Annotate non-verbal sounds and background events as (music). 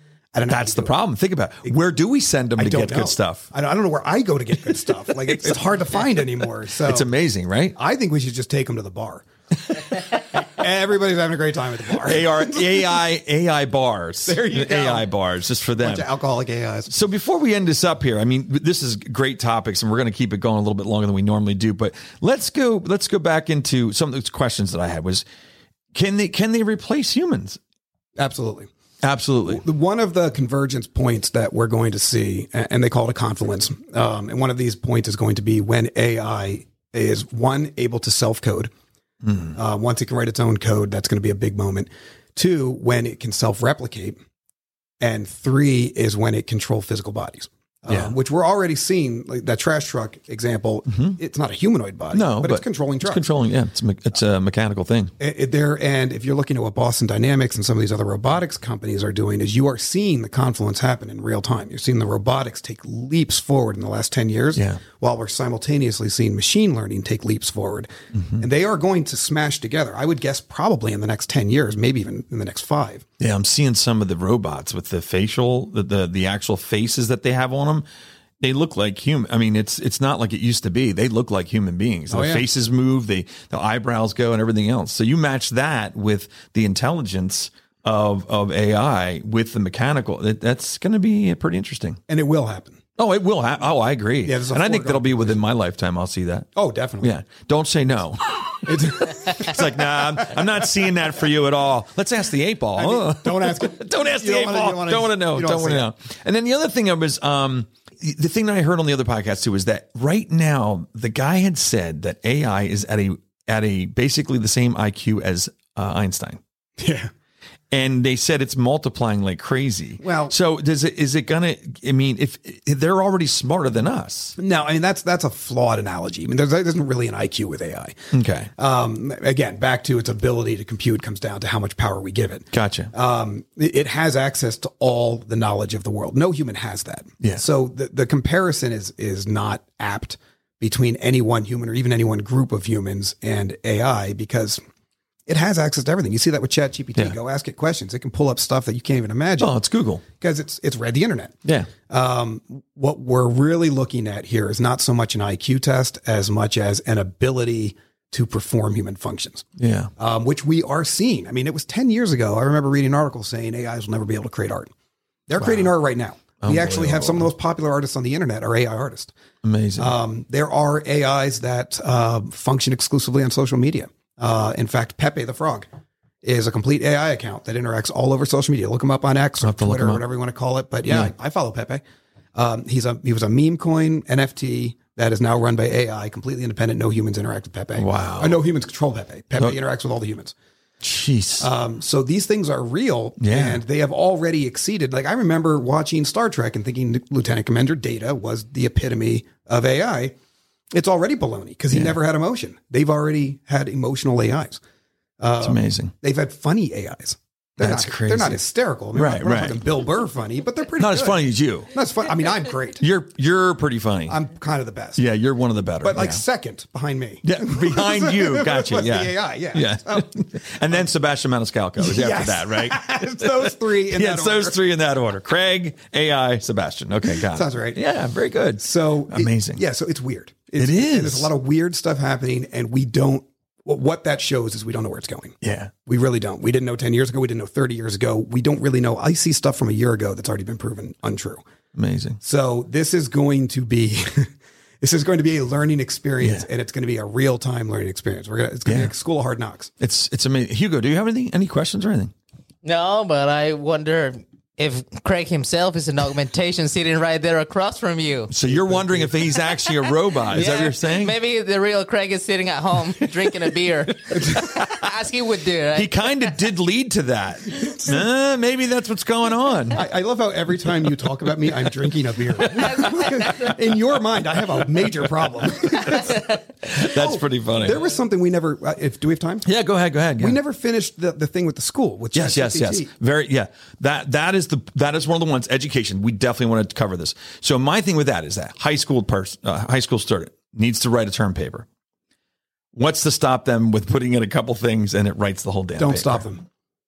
I don't know. how that's the you do it. problem. Think about it. where do we send them to I don't get know. good stuff? I don't, I don't know where I go to get good stuff. (laughs) Like it's, it's hard to find anymore. So It's amazing, right? (laughs) I think we should just take them to the bar. Everybody's having a great time at the bar. (laughs) AR, AI, AI bars. There you go. AI bars, just for them. To alcoholic AIs. So before we end this up here, I mean, this is great topics, and we're going to keep it going a little bit longer than we normally do. But let's go. Let's go back into some of those questions that I had. Was can they can they replace humans? Absolutely. Absolutely. The- One of the convergence points that we're going to see, a- and they call it a confluence, um, and one of these points is going to be when AI is one able to self code. Hmm. Uh, once it can write its own code, that's going to be a big moment. Two, when it can self replicate, and three is when it control physical bodies. um, Yeah. which we're already seeing, like that trash truck example. It's not a humanoid Mm-hmm. body, No, but, it's controlling It's trucks. controlling. Yeah, it's a, me- it's a mechanical thing. it, it- Eh, there and if you're looking at what Boston Dynamics and some of these other robotics companies are doing is you are seeing the confluence happen in real time. You're seeing the robotics take leaps forward in the last 10 years Yeah. while we're simultaneously seeing machine learning take leaps forward. Mm-hmm. And they are going to smash together. I would guess probably in the next 10 years, maybe even in the next 5. Yeah, I'm seeing some of the robots with the facial, the the, the actual faces that they have on them. They look like human. I mean, it's it's not like it used to be. They look like human beings. The yeah. faces move, the the eyebrows go, and everything else. So you match that with the intelligence of of AI with the mechanical. That, that's going to be pretty interesting. And it will happen. Oh, it will. Ha- oh, I agree. Yeah, there's a and I think foregone that'll be within my lifetime. I'll see that. Oh, definitely. Yeah, (laughs) don't say (laughs) no. It's like, nah, I'm, I'm not seeing that for you at all. Let's ask the eight ball. Ugh. Don't ask (laughs) it. Don't ask the You don't eight wanna- ball. you don't wanna- Don't want to know. you don't Don't want wanna to know. And then the other thing I was, um, the thing that I heard on the other podcast too is that right now the guy had said that AI is at a at a basically the same IQ as uh, Einstein, Yeah. and they said it's multiplying like crazy. Well- so does it is it gonna? I mean, if, if they're already smarter than us, No, I mean that's that's a flawed analogy. I mean there's, there isn't really an IQ with AI. okay, Um, again, back to its ability to compute comes down to how much power we give it. gotcha. um, it it has access to all the knowledge of the world. No human has that. Yeah. So the, the comparison is is not apt between any one human or even any one group of humans and AI because it has access to everything. You see that with ChatGPT. Yeah. Go ask it questions. It can pull up stuff that you can't even imagine oh, it's Google. because it's it's read the internet. Yeah, Um, what we're really looking at here is not so much an IQ test as much as an ability to perform human functions yeah. um, which we are seeing. I mean, it was 10 years ago. I remember reading an article saying AIs will never be able to create art. They're creating art right now. We actually have some of the most popular artists on the internet are AI artists. Amazing. Um, there are AIs that uh, function exclusively on social media. Uh, in fact, Pepe the Frog is a complete AI account that interacts all over social media. Look him up on X or to look Twitter him or up. whatever you want to call it. But yeah, I follow Pepe. Um, he's a he was a meme coin NFT that is now run by AI, completely independent. No humans interact with Pepe. Wow. Or no humans control Pepe. Pepe interacts with all the humans. Jeez. Um, so these things are real Yeah. and they have already exceeded. Like I remember watching Star Trek and thinking Lieutenant Commander Data was the epitome of AI. It's already baloney because he never had emotion. They've already had emotional AIs. it's amazing. They've had funny AIs. They're That's not, crazy. They're not hysterical. I mean, Right, we're not right. fucking Bill Burr funny, but they're pretty Not as good. funny as you. Not as fun. I mean, (laughs) I'm great. You're you're pretty funny. I'm kind of the best. yeah, you're one of the better. But like yeah. second behind me. Yeah, behind (laughs) you, gotcha. Was Yeah, the AI, yeah. Oh. yeah. (laughs) and then Sebastian Maniscalco is after Yes. that, right? (laughs) it's those three. In yeah, that it's order. those three in that order: Craig, AI, Sebastian. Okay, got it. Sounds right. Yeah, very good. So it- Amazing. yeah. So it's weird. It is. There's a lot of weird stuff happening, and we don't. What what that shows is we don't know where it's going. yeah, We really don't. We didn't know 10 years ago. We didn't know 30 years ago. We don't really know. I see stuff from a year ago that's already been proven untrue. amazing. So this is going to be. (laughs) This is going to be a learning experience, and it's going to be a real time learning experience. We're gonna it's going to Yeah. be like school of hard knocks. It's it's amazing. Hugo, do you have anything? Any questions or anything? No, but I wonder if Craig himself is an augmentation sitting right there across from you. So you're wondering if he's actually a robot? Is that what you're saying? Maybe the real Craig is sitting at home (laughs) drinking (laughs) a beer. Ask him what do. He Right? kind of did lead to (laughs) that. Uh, maybe that's what's going on. I, I love how every time you talk about me, I'm drinking a beer. In your mind, I have a major (laughs) problem. That's pretty funny. there was something we never. uh, If do we have time? yeah, go ahead. Go ahead. We yeah. never finished the, the thing with the school. With Yes, yes, yes. ChatGPT. Very yeah. That that is the that is one of the ones education. We definitely want to cover this. So my thing with that is that high school person uh, high school student needs to write a term paper. What's to stop them with putting in a couple things and it writes the whole damn Don't paper? stop them.